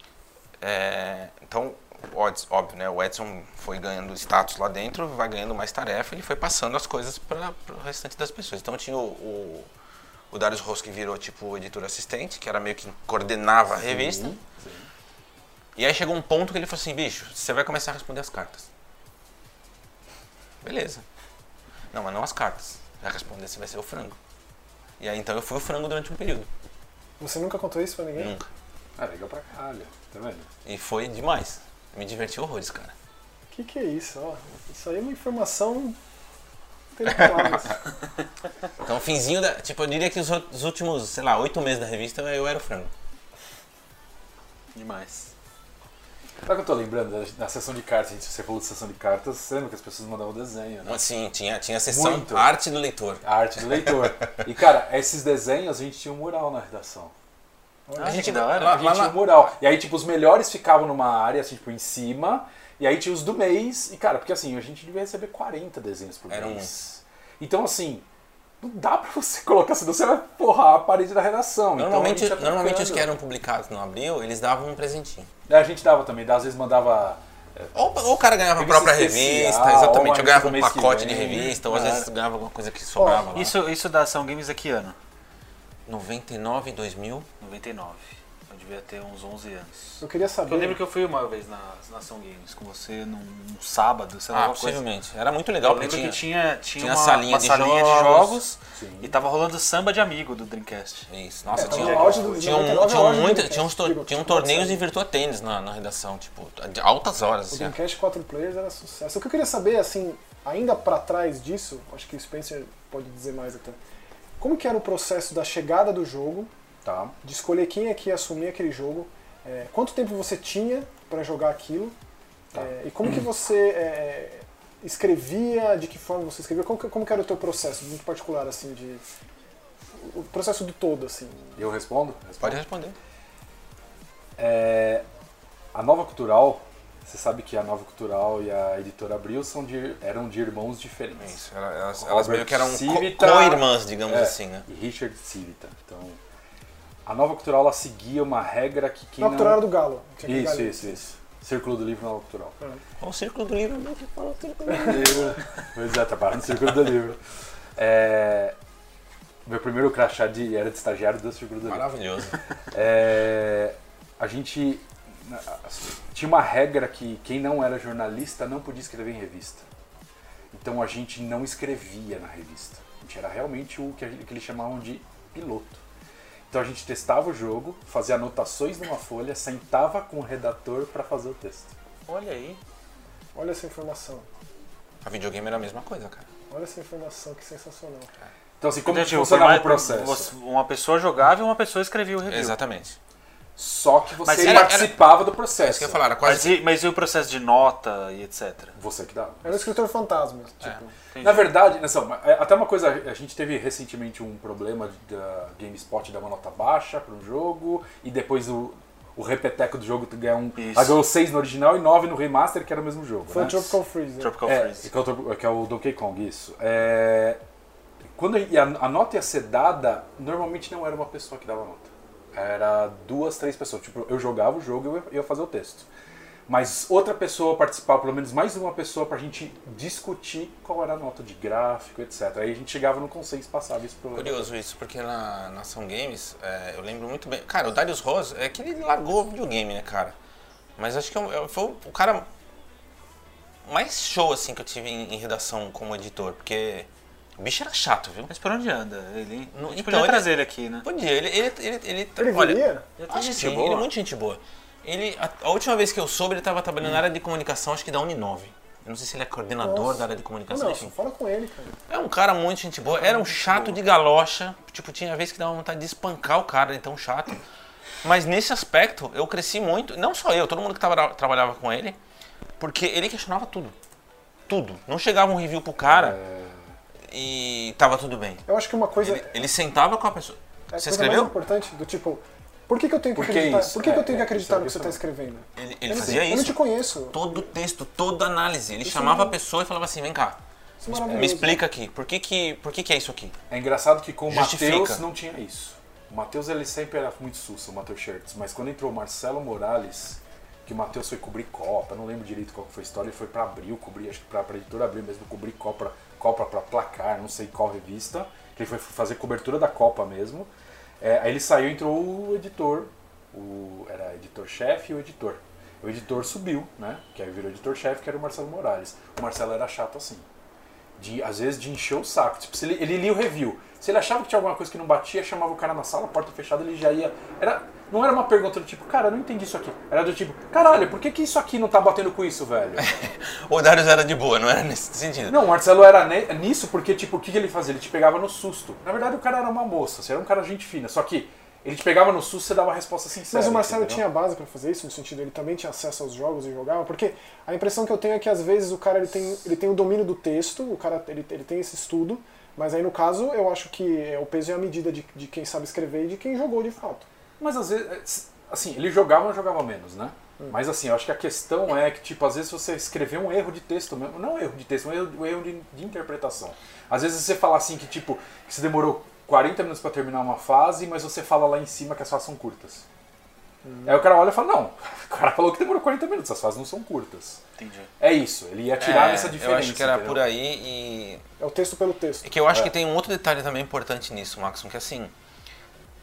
É, então, odds, óbvio, né? O Edson foi ganhando status lá dentro, vai ganhando mais tarefa, ele foi passando as coisas para o restante das pessoas. Então tinha o, o, o Darius Ross que virou tipo editor assistente, que era meio que coordenava a revista. E aí chegou um ponto que ele falou assim, bicho, você vai começar a responder as cartas. Beleza. Não, mas não as cartas. Vai responder, você vai ser o frango. E aí então eu fui o frango durante um período. Você nunca contou isso pra ninguém? Nunca. Ah, legal pra caralho, tá vendo? E foi demais. Me diverti horrores, cara. O que, que é isso? Ó, isso aí é uma informação. Não tem nem palavras. Então, finzinho da. Tipo, eu diria que os, ú- os últimos, sei lá, oito meses da revista eu era o frango. Demais. Sabe o que eu tô lembrando? Da- Na sessão de cartas, gente, você falou de sessão de cartas, você lembra que as pessoas mandavam desenho, né? Assim, tinha, tinha a sessão Muito. Arte do Leitor. A arte do leitor. E, cara, esses desenhos a gente tinha um mural na redação. a gente, da hora. lá- A lá gente tinha na- um mural. E aí, tipo, os melhores ficavam numa área, assim, tipo, em cima. E aí tinha os do mês. E, cara, porque assim, a gente devia receber 40 desenhos por Era um- mês. Então, assim, não dá pra você colocar, senão você vai forrar a parede da redação. Normalmente, então, a gente ia normalmente os trocando. que eram publicados no abril, eles davam um presentinho. É, A gente dava também, às vezes mandava. Ou, ou o cara ganhava a Revista própria especial, revista, ou uma exatamente. Eu ganhava um revista do mês pacote que de né? vem, revista, ou às vezes ganhava alguma coisa que sobrava lá. Isso, isso da Ação Games é que ano? 99, 2000. 99. Eu Então devia ter uns 11 anos. Eu queria Eu lembro saber. que eu fui uma vez na, na Ação Games com você num, num sábado, sei lá, Ah, alguma coisa. possivelmente. Era muito Eu legal, lembro porque tinha... que tinha, tinha, tinha uma salinha uma de salinha de jogos. jogos Sim. e tava rolando samba de amigo do Dreamcast. Isso. Nossa, É, tinha, no auge do- tinha, 99 um- tinha é o auge do muita- Dreamcast. tinha uns tor- Digo, tinham tipo, pode torneios ser. em Virtua Tênis na, na redação, tipo, de altas horas. O assim, ó. Dreamcast 4 players era sucesso. O que eu queria saber, assim, ainda pra trás disso, acho que o Spencer pode dizer mais até. Como que era o processo da chegada do jogo, Tá. de escolher quem é que ia assumir aquele jogo, é, quanto tempo você tinha pra jogar aquilo, é, e como que você é, escrevia, de que forma você escrevia, como que, como que era o teu processo, muito particular, assim, de... O processo do todo, assim. Eu respondo? Pode responder. É, a Nova Cultural, você sabe que a Nova Cultural e a Editora Abril são de- eram de irmãos diferentes. Isso, ela- elas, Robert elas meio que eram co- Civita. co-irmãs, digamos É, assim, né? E Richard Civita. Então, a Nova Cultural ela seguia uma regra que quem Na não... cultura era é do né? Galo. tinha aquele Isso, galinho. isso, isso. Círculo do Livro Nova Cultural. Olha o círculo do livro, né? Olha o círculo do livro. Pois é, trabalho no Círculo do Livro. É, meu primeiro crachá de, era de estagiário do Círculo do Livro. Maravilhoso. É, a gente na- tinha uma regra que quem não era jornalista não podia escrever em revista. Então a gente não escrevia na revista. A gente era realmente o que, a gente- que eles chamavam de piloto. Então a gente testava o jogo, fazia anotações numa folha, sentava com o redator para fazer o texto. Olha aí. Olha essa informação. A videogame era a mesma coisa, cara. Olha essa informação, que sensacional. Então assim, como Então, que tipo, funcionava foi o processo? você- Uma pessoa jogava e uma pessoa escrevia o review. Exatamente. Só que Mas você era- era- participava É do isso processo. que eu ia falar, era Mas quase. e, mas e o processo de nota e etc? Você que dava. Era o escritor fantasma, tipo. Na verdade, né, Sam, é- até uma coisa, a gente teve recentemente um problema de- da GameSpot dar uma nota baixa para um jogo e depois o, o repeteco do jogo ganhar um. Isso. Ela ganhou 6 no original e 9 no remaster, que era o mesmo jogo. Foi né? o Tropical Freeze. né? Tropical é, Freeze. que é o Tro- que é o Donkey Kong, isso. É, quando a, a nota ia ser dada, normalmente não era uma pessoa que dava a nota. Era duas, três pessoas. Tipo, eu jogava o jogo e eu ia- eu ia fazer o texto. Mas outra pessoa participava, pelo menos mais uma pessoa, pra gente discutir qual era a nota de gráfico, etc. Aí a gente chegava no consenso e passava isso pro. Curioso isso, porque na, na Ação Games, é, eu lembro muito bem. Cara, o Darius Ross é que ele largou o videogame, né, cara? Mas acho que eu- eu- foi o cara mais show, assim, que eu tive em, em redação como editor, porque o bicho era chato, viu? Mas por onde anda? Ele, a Não, gente então, podia ele- trazer ele aqui, né? Podia, ele. Ele, ele, ele, Ele olha, viria? Ele tem Acho que gente sim, boa. ele é muito gente boa. Ele, a, a última vez que eu soube, ele estava trabalhando na área de comunicação, acho que da Uninove. Eu não sei se ele é coordenador Nossa. da área de comunicação. Não, enfim. fala com ele, cara. É um cara muito gente boa. Era um chato de galocha. Tipo, tinha vez que dava vontade de espancar o cara, de tão chato. Mas nesse aspecto, eu cresci muito. Não só eu, todo mundo que tava- trabalhava com ele. Porque ele questionava tudo. Tudo. Não chegava um review pro cara e tava tudo bem. Eu acho que uma coisa. Ele, ele sentava com a pessoa. a É coisa Você mais escreveu? importante do tipo. Por que, que eu tenho que Por que acreditar? isso? Por que, que É, eu tenho é, que acreditar isso no que eu você está escrevendo? Ele, Eu ele não fazia sei, Eu não te isso. conheço. Todo texto, toda análise. Ele chamava a pessoa e falava assim: vem cá, Isso é maravilhoso. me explica aqui. Por que que, por que, que é isso aqui? É engraçado que com o Justifica. Matheus não tinha isso. O Matheus ele sempre era muito sussa, o Matheus Shirts, mas quando entrou o Marcelo Morales, que o Matheus foi cobrir Copa, não lembro direito qual que foi a história, ele foi pra Abril, cobrir, acho que pra, pra editora Abril mesmo, cobrir Copa, Copa pra placar, não sei qual revista, que ele foi fazer cobertura da Copa mesmo. É, aí ele saiu, entrou o editor, o, era editor-chefe e o editor. O editor subiu, né? Que aí virou editor-chefe, que era o Marcelo Morales. O Marcelo era chato assim de, às vezes, de encher o saco. Tipo, se ele, ele lia o review. Se ele achava que tinha alguma coisa que não batia, chamava o cara na sala, porta fechada, ele já ia. Era, não era uma pergunta do tipo, cara, eu não entendi isso aqui. Era do tipo, caralho, por que, que isso aqui não tá batendo com isso, velho? O Darius era de boa, não era nesse sentido. Não, o Marcelo era ne- nisso porque, tipo, o que, que ele fazia? Ele te pegava no susto. Na verdade, o cara era uma moça, você era um cara gente fina. Só que ele te pegava no susto, você dava a resposta sincera. Mas o Marcelo entendeu? tinha base pra fazer isso, no sentido ele também tinha acesso aos jogos e jogava, porque a impressão que eu tenho é que às vezes o cara ele tem, ele tem o domínio do texto, o cara ele, ele tem esse estudo, mas aí no caso eu acho que é, o peso é a medida de, de quem sabe escrever e de quem jogou de fato. Mas às vezes, assim, ele jogava ou jogava menos, né? Mas assim, eu acho que a questão é que, tipo, às vezes você escrever um erro de texto mesmo, não um erro de texto, um erro, um erro de, de interpretação. Às vezes você fala assim que, tipo, que você demorou 40 minutos pra terminar uma fase, mas você fala lá em cima que as fases são curtas. Aí o cara olha e fala, não, o cara falou que demorou 40 minutos, as fases não são curtas. Entendi. É isso, ele ia tirar É, essa diferença. Eu acho que era entendeu? É. por aí e. É o texto pelo texto. E que eu acho que tem um outro detalhe também importante nisso, Maxon, que assim.